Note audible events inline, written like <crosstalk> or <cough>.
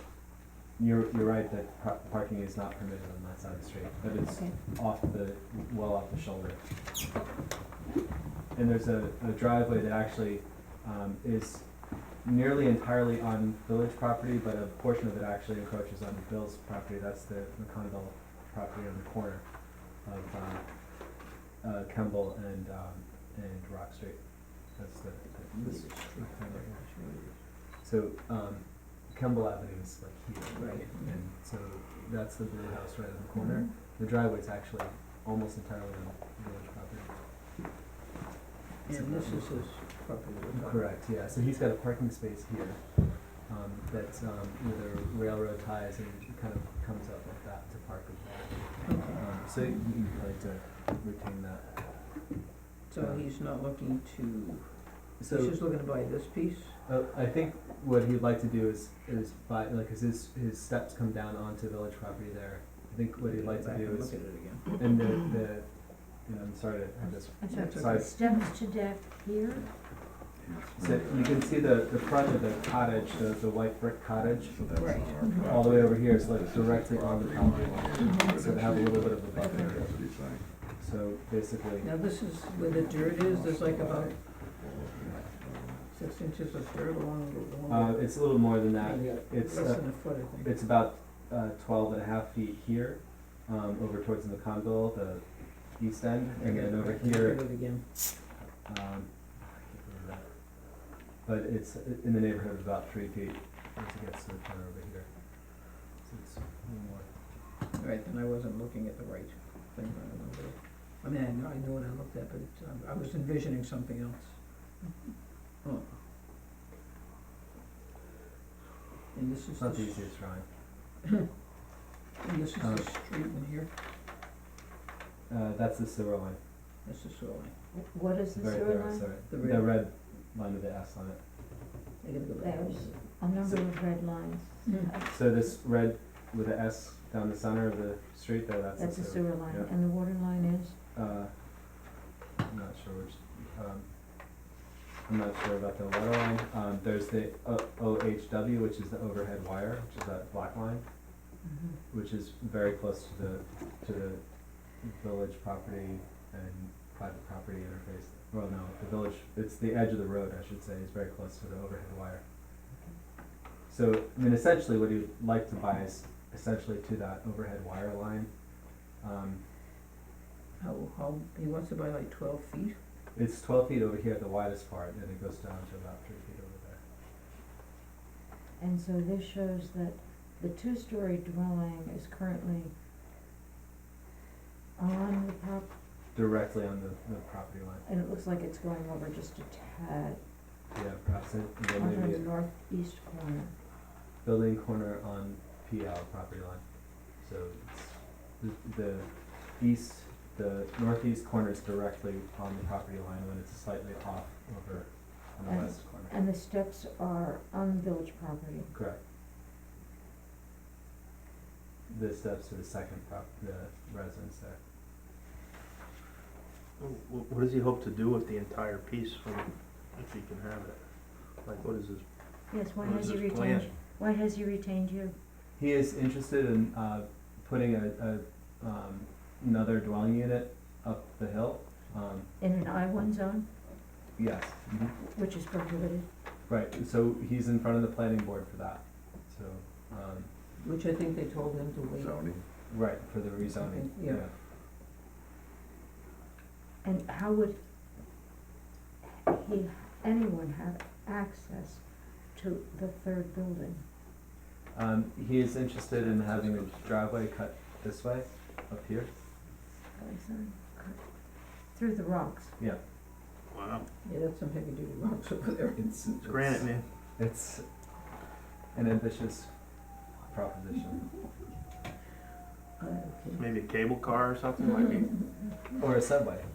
You're, you're right that par- parking is not permitted on that side of the street, but it's Okay. off the, well off the shoulder. And there's a, a driveway that actually, um, is nearly entirely on village property, but a portion of it actually encroaches on Bill's property. That's the McConville property on the corner of, uh, uh, Kemble and, um, and Rock Street. That's the, the, this street kind of area. So, um, Kemble Avenue is like here, right? And so that's the blue house right in the corner. Mm-hmm. The driveway's actually almost entirely on village property. And this is his property. right? Correct, yeah, so he's got a parking space here, um, that's, um, where the railroad ties and kind of comes up like that to park as well. Okay, Um, so you would like to retain that. so he's not looking to, So. he's just looking to buy this piece? Uh, I think what he'd like to do is, is buy, like, as his, his steps come down onto village property there, I think what he'd Go like to back do and is, Look at it again. and the, the, and I'm sorry to have this, I'm sorry, That's Sorry. the steps to deck here, so you can see the, the front of the cottage, the, the white brick cottage, Right. all the way over here is like directly on the property line, so they have a little bit of a buffer area. So basically, Now, this is where the dirt is, there's like about six inches of dirt along the uh, along it's a little more than the that, maybe it's, Less uh, than a foot, I think. It's about uh, 12 and a half feet here, um, over towards the McConville, the east end, and then over here, Look at it again. um, I can't remember that. but it's in the neighborhood of about three feet once it gets to the corner over here. So it's a little more. All right, then I wasn't looking at the right thing when I looked at it. I mean, I know, I know what I looked at, but it's, um, I was envisioning something else. Hmm. Oh. And this is It's the, not the s- easiest drawing. and this is uh, the street in here, Uh, that's the sewer line, that's the sewer line. what is the the very, sewer very line? sewer. The The red. red line with the S on it. I gotta go back. There's A number So- of red lines, Mm. Uh, So this red with the S down the center of the street there, that's the that's sewer. a sewer line, yeah. and the water line is, Uh, I'm not sure which, um, I'm not sure about the water line. Um, there's the O- OHW, which is the overhead wire, which is that black line, Mm-hmm. which is very close to the, to the village property and private property interface. Well, no, the village, it's the edge of the road, I should say, is very close to the overhead wire. So, I mean, essentially, what you'd like to buy is essentially to that overhead wire line. Um, How, how, he wants to buy like twelve feet? It's twelve feet over here at the widest part, and it goes down to about three feet over there. and so this shows that the two-story dwelling is currently on the prop, Directly on the, the property line, and it looks like it's going over just a tad, yeah, perhaps, it- and then onto maybe the a northeast corner. building corner on PL property line. So it's, the, the east, the northeast corner is directly on the property line, when it's slightly off over on And- the west corner, And the steps are on village property. correct? The steps to the second prop, the residence there. Wh- What does he hope to do with the entire piece from, if he can have it? Like, what is his, Yes, why what has is he his retained, plan? why has he retained you? He is interested in uh, putting a, a um, another dwelling unit up the hill. Um, In an I one zone, yes, Mm-hmm. which is prohibited. right. So he's in front of the planning board for that. So um, Which I think they told him to wait. Zoning, right for the rezoning. Yeah. And how would he, anyone have access to the third building? Um, he is interested in having a driveway cut this way up here. That I said, cut Through the rocks. wow, Yeah, that's some heavy duty rocks <laughs> over there. It's, it's granite, man. It's an ambitious proposition, Uh, okay. Maybe a cable car or something, like, Mm-hmm. he- or a subway.